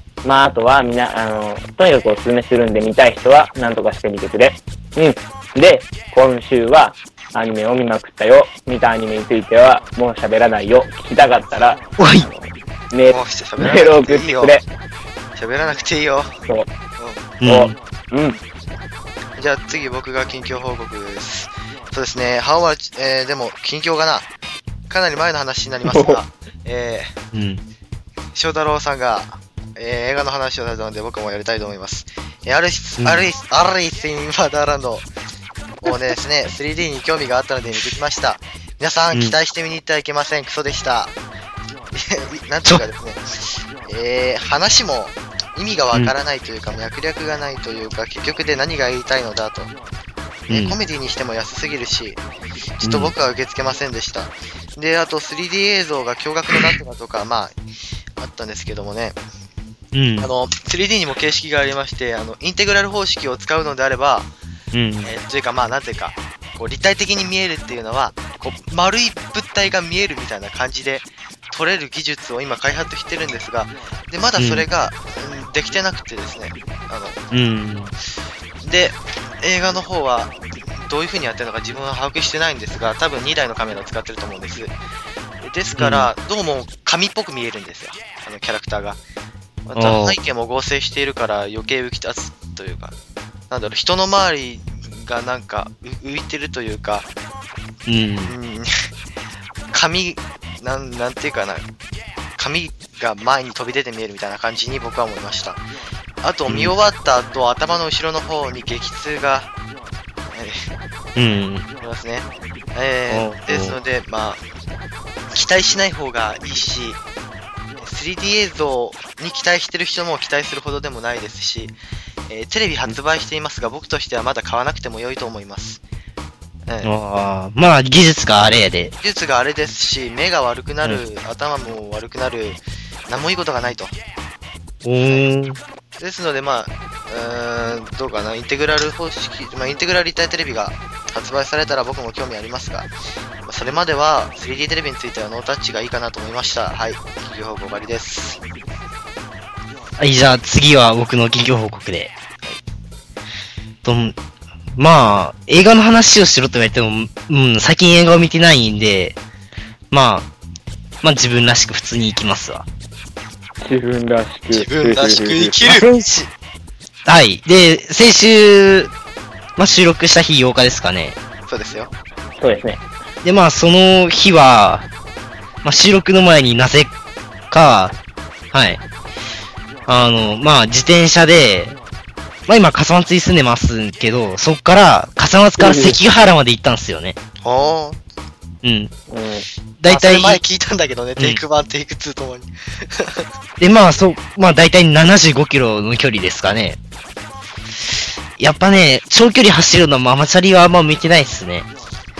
まあ、あとは、みんな、あの、とにかくおすすめするんで、見たい人は、なんとかしてみてくれ。うん。で、今週は、アニメを見まくったよ。見たアニメについては、もう喋らないよ。聞きたかったら、おい。メもうーしてル喋メーらルを送なくてっいいてよく。れ。喋らなくていいよ。そう。うそん。う。うん。じゃあ次僕が近況報告です。そうですね、ハオは、えー、でも近況がな、かなり前の話になりますが、えうん。ー、翔太郎さんが、えー、映画の話をされたので僕もやりたいと思います。えー、アリス、うんアリス、アリス・イン・ワンダーランドをね、ですね、3D に興味があったので見てきました。皆さうんん期待して見に行ってはいけません。クソでした。 なんというかですね、えー、話も意味がわからないというか、脈略がないというか、結局で何が言いたいのだと。ねうんコメディにしても安すぎるし、ちょっと僕は受け付けませんでした。で、あと 3D 映像が驚愕のなってたとか、まあ、あったんですけどもね、うんあ。の、3D にも形式がありまして、あの、インテグラル方式を使うのであれば、うん。えーというかまあ、なんていうか、こう立体的に見えるっていうのは、こう、丸い物体が見えるみたいな感じで、取れる技術を今開発してるんですが、で、まだそれが、うんできてなくてですね、あの、うん。で映画の方はどういう風にやってるのか自分は把握してないんですが多分2台のカメラを使ってると思うんですですから、どうも紙っぽく見えるんですよあのキャラクターがまおたー背景も合成しているから余計浮き立つというかなんだろう人の周りがなんかう浮いてるというかうん。うん 紙なんなんていうかな紙が前に飛び出て見えるみたいな感じに僕は思いましたあとうん見終わった後、頭の後ろの方に激痛が、えうん。ーありますね、えおうー、ですのでまあ期待しない方がいいし 3D 映像に期待してる人も期待するほどでもないですし、えーテレビ発売していますが僕としてはまだ買わなくても良いと思います、えーああ、まあ、技術があれやで。技術があれですし、目が悪くなる、頭も悪くなる、何もいいことがないと。おー。ですので、まあ、うーん、どうかな、インテグラル方式、まあ、インテグラル立体テレビが発売されたら僕も興味ありますが、まあそれまでは 3D テレビについてはノータッチがいいかなと思いました。はい、企業報告終わりです。はい、じゃあ次は僕の企業報告で。と、まあ、映画の話をしろと言われても、うん、最近映画を見てないんで、まあ、まあ自分らしく普通に行きますわ。自分らしく。自分らしく生き る先週はい。で、先週、まあ、収録した日8日ですかね。そうですよ。そうですね。で、まあ、その日は、まあ、収録の前になぜか、はい。あの、まあ、自転車で、まあ、今、笠松に住んでますけど、そっから、笠松から関ヶ原まで行ったんですよね。おー。うん。うん。だいたあそいれ、前聞いたんだけどね、うんテイク1、テイク2ともに。で、まあ、そう、まあ、だいたい75キロの距離ですかね。やっぱね、長距離走るのはママチャリはあんま向いてないですね。